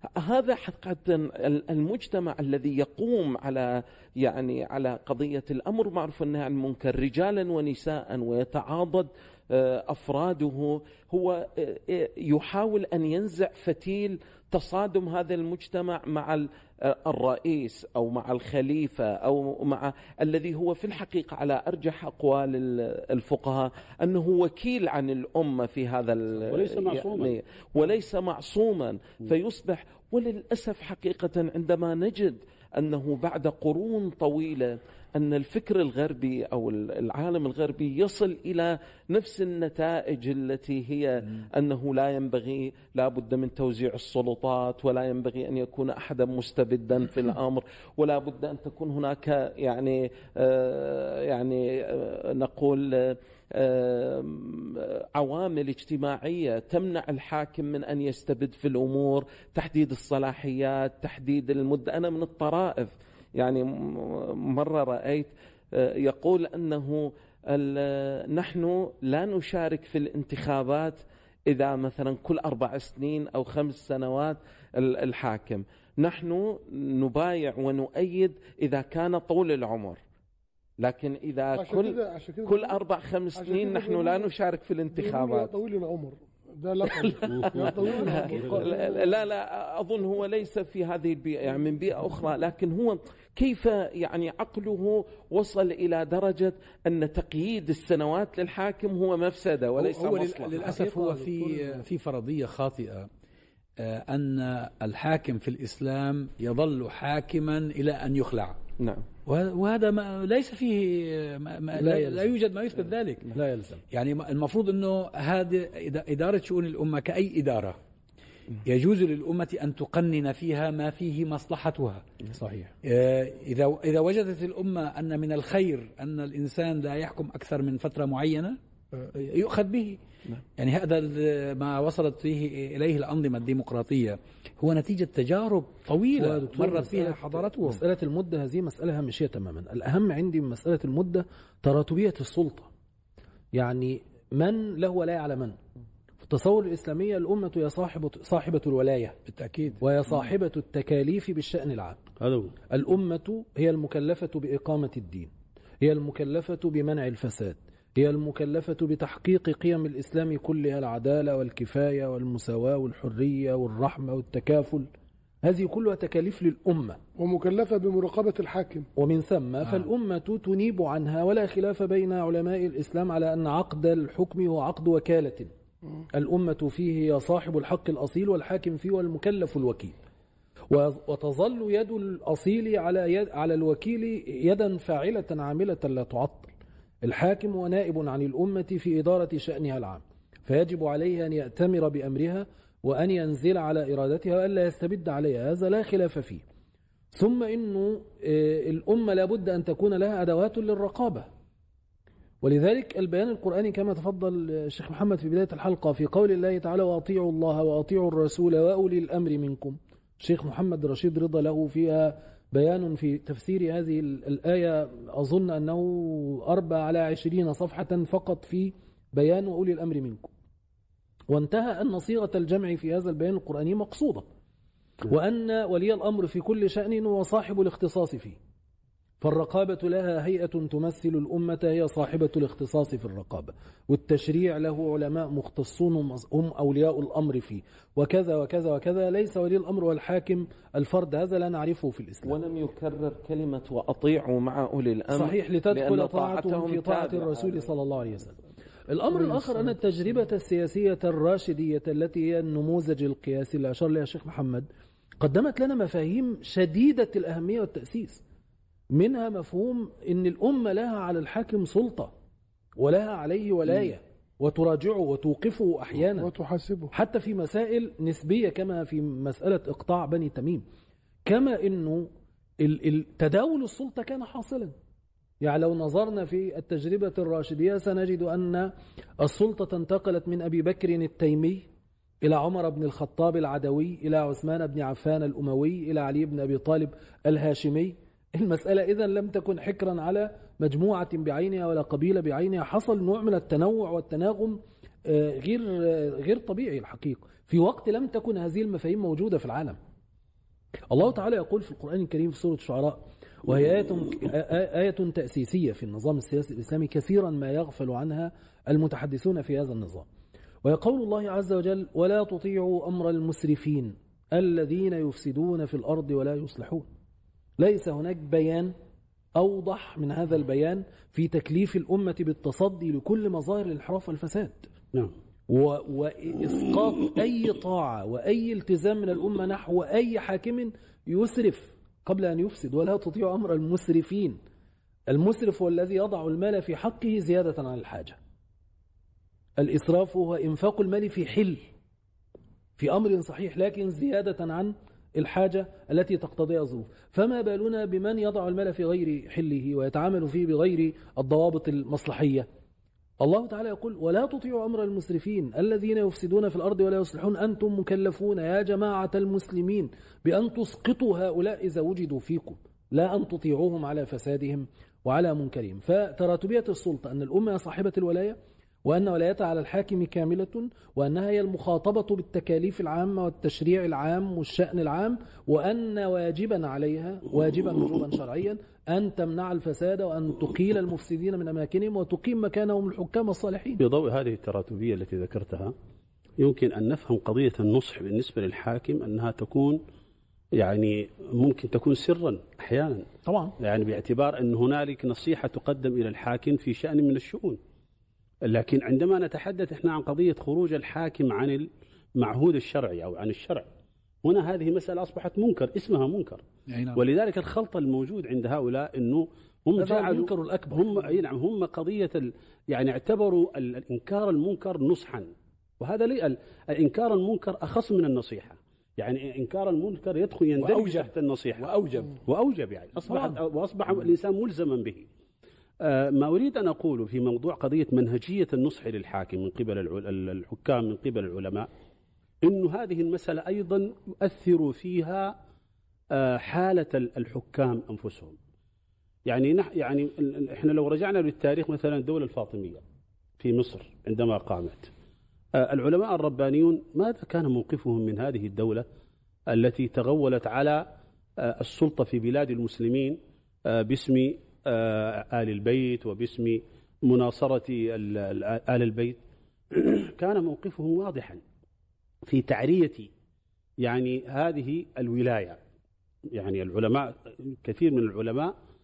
هذا حقيقة المجتمع الذي يقوم على يعني على قضية الأمر معروف والنهي عن المنكر. رجالا ونساء ويتعاضد آه، أفراده. هو آه، آه، يحاول أن ينزع فتيل تصادم هذا المجتمع مع الرئيس أو مع الخليفة أو مع الذي هو في الحقيقة على أرجح أقوال ال- الفقهاء أنه وكيل عن الأمة في هذا وليس معصوما. يعني وليس معصوما فيصبح وللأسف حقيقة عندما نجد أنه بعد قرون طويلة أن الفكر الغربي أو العالم الغربي يصل إلى نفس النتائج التي هي أنه لا ينبغي لا بد من توزيع السلطات ولا ينبغي أن يكون أحدا مستبدا في الأمر ولا بد أن تكون هناك يعني آه، يعني آه، نقول آه، عوامل اجتماعية تمنع الحاكم من أن يستبد في الأمور تحديد الصلاحيات تحديد المدة. أنا من الطرائف يعني م- مرة رأيت آه، يقول ال- نحن لا نشارك في الانتخابات إذا مثلا كل أربع سنين أو خمس سنوات ال- الحاكم. نحن نبايع ونؤيد إذا كان طول العمر. لكن إذا عشان كل كده عشان كده كل أربع خمس سنين نحن لا نشارك في الانتخابات. طويل العمر. ده لقب يا طويل العمر. لا لا, لا أظن هو ليس في هذه البيئة يعني من بيئة أخرى لكن هو كيف يعني عقله وصل إلى درجة أن تقييد السنوات للحاكم هو مفسدة وليس هو مصلحة؟ للأسف هو في في فرضية خاطئة آه، أن الحاكم في الإسلام يظل حاكما إلى أن يخلع. نعم. وه- وهذا ما ليس فيه ما ما لا لا, يلزم. لا يوجد ما يثبت ذلك. لا يلزم. يعني المفروض إنه هذه إدارة شؤون الأمة كأي إدارة يجوز للأمة أن تقنن فيها ما فيه مصلحتها. صحيح. آه، إذا إذا وجدت الأمة أن من الخير أن الإنسان لا يحكم أكثر من فترة معينة يؤخذ به. يعني هذا ما وصلت فيه إليه الأنظمة الديمقراطية. هو نتيجة تجارب طويلة مرت فيها حضارتهم. مسألة المدة هذه مسألة هامشية تماما. الأهم عندي من مسألة المدة تراتبية السلطة. يعني من له ولاية على من؟ في التصور الإسلامية الأمة هي صاحبة, صاحبة الولاية. بالتأكيد. وهي صاحبة التكاليف بالشأن العام. هذا هو. الأمة هي المكلفة بإقامة الدين. هي المكلفة بمنع الفساد. هي المكلفة بتحقيق قيم الإسلام كلها العدالة والكفاية والمساواة والحرية والرحمة والتكافل. هذه كلها تكاليف للأمة. ومكلفة بمراقبة الحاكم. ومن ثم فالأمة تنيب عنها ولا خلاف بين علماء الإسلام على أن عقد الحكم هو عقد وكالة. الأمة فيه هي صاحب الحق الأصيل والحاكم فيه والمكلف الوكيل. وتظل يد الأصيل على يد على الوكيل يدا فاعلة عاملة لا تعطل. الحاكم ونائب عن الأمة في إدارة شأنها العام فيجب عليه أن يأتمر بأمرها وأن ينزل على إرادتها وألا يستبد عليها هذا لا خلاف فيه. ثم إنه آه، الأمة لابد أن تكون لها أدوات للرقابة. ولذلك البيان القرآني كما تفضل الشيخ محمد في بداية الحلقة في قول الله تعالى وأطيعوا الله وأطيعوا الرسول وأولي الأمر منكم. الشيخ محمد رشيد رضا له فيها بيان في تفسير هذه ال- الآية. أظن أنه أربع على عشرين صفحة فقط في بيان أولي الأمر منكم. وانتهى أن صيغة الجمع في هذا البيان القرآني مقصودة وأن ولي الأمر في كل شأن هو صاحب الاختصاص فيه. فالرقابة لها هيئة تمثل الأمة هي صاحبة الاختصاص في الرقابة. والتشريع له علماء مختصون هم- أولياء الأمر فيه. وكذا وكذا وكذا ليس ولي الأمر والحاكم الفرد. هذا لا نعرفه في الإسلام. ولم يكرر كلمة وأطيعوا مع أولي الأمر صحيح لتدخل طاعتهم في طاعة. الرسول صلى الله عليه وسلم. الأمر الآخر أن التجربة السياسية الراشدية التي هي النموذج القياسي اللي أشار لها الشيخ محمد قدمت لنا مفاهيم شديدة الأهمية والتأسيس. منها مفهوم أن الأمة لها على الحاكم سلطة ولها عليه ولاية وتراجعه وتوقفه أحيانا. وتحاسبه. حتى في مسائل نسبية كما في مسألة إقطاع بني تميم. كما ال- تداول السلطة كان حاصلا. يعني لو نظرنا في التجربة الراشدية سنجد أن السلطة انتقلت من أبي بكر التيمي إلى عمر بن الخطاب العدوي إلى عثمان بن عفان الأموي إلى علي بن أبي طالب الهاشمي. المسألة إذا لم تكن حكرا على مجموعة بعينها ولا قبيلة بعينها. حصل نوع من التنوع والتناغم آه، غير آه، غير طبيعي الحقيقة. في وقت لم تكن هذه المفاهيم موجودة في العالم. الله تعالى يقول في القرآن الكريم في سورة الشعراء وهي آية, آية تأسيسية في النظام السياسي الإسلامي كثيرا ما يغفل عنها المتحدثون في هذا النظام. ويقول الله عز وجل ولا تطيعوا أمر المسرفين الذين يفسدون في الأرض ولا يصلحون ليس هناك بيان أوضح من هذا البيان في تكليف الأمة بالتصدي لكل مظاهر الانحراف والفساد. نعم. و- وإسقاط أي طاعة وأي التزام من الأمة نحو أي حاكم يسرف قبل أن يفسد ولا تطيع أمر المسرفين. المسرف هو الذي يضع المال في حقه زيادة عن الحاجة. الإسراف هو إنفاق المال في حل في أمر صحيح لكن زيادة عن الحاجة التي تقتضيها الظروف. فما بالنا بمن يضع المال في غير حله ويتعامل فيه بغير الضوابط المصلحية. الله تعالى يقول ولا تطيعوا أمر المسرفين الذين يفسدون في الأرض ولا يصلحون. أنتم مكلفون يا جماعة المسلمين بأن تسقطوا هؤلاء إذا وجدوا فيكم. لا أن تطيعوهم على فسادهم وعلى منكرهم. فتراتبية السلطة أن الأمة صاحبة الولاية؟ وأن ولايتها على الحاكم كاملة وأنها هي المخاطبة بالتكاليف العامة والتشريع العام والشأن العام وأن واجبا عليها واجبا وجوبا شرعيا أن تمنع الفساد وأن تقيل المفسدين من أماكنهم وتقيم مكانهم الحكام الصالحين. في ضوء هذه التراتبية التي ذكرتها يمكن أن نفهم قضية النصح بالنسبة للحاكم أنها تكون يعني ممكن تكون سرا أحيانا. طبعا. يعني باعتبار أن هنالك نصيحة تقدم إلى الحاكم في شأن من الشؤون. لكن عندما نتحدث إحنا عن قضية خروج الحاكم عن المعهود الشرعي أو عن الشرع هنا هذه مسألة أصبحت منكر اسمها منكر نعم. ولذلك الخلط الموجود عند هؤلاء أنه هم جعلوا المنكر الأكبر. هم نعم هم قضية ال يعني اعتبروا ال- الإنكار المنكر نصحا وهذا لي ال- الإنكار المنكر أخص من النصيحة يعني إنكار المنكر يدخل يندرج. تحت النصيحة وأوجب وأوجب يعني اصبح وأصبح الإنسان ملزما به. آه، ما أريد أن اقوله في موضوع قضية منهجية النصح للحاكم من قبل الحكام من قبل العلماء انه هذه المسألة أيضا يؤثر فيها آه، حالة ال- الحكام أنفسهم. يعني نح يعني إحنا لو رجعنا للتاريخ مثلا الدولة الفاطمية في مصر عندما قامت آه، العلماء الربانيون ماذا كان موقفهم من هذه الدولة التي تغولت على السلطة في بلاد المسلمين باسم آل البيت وباسم مناصرة آل البيت. كان موقفهم واضحا في تعرية يعني هذه الولاية. يعني العلماء كثير من العلماء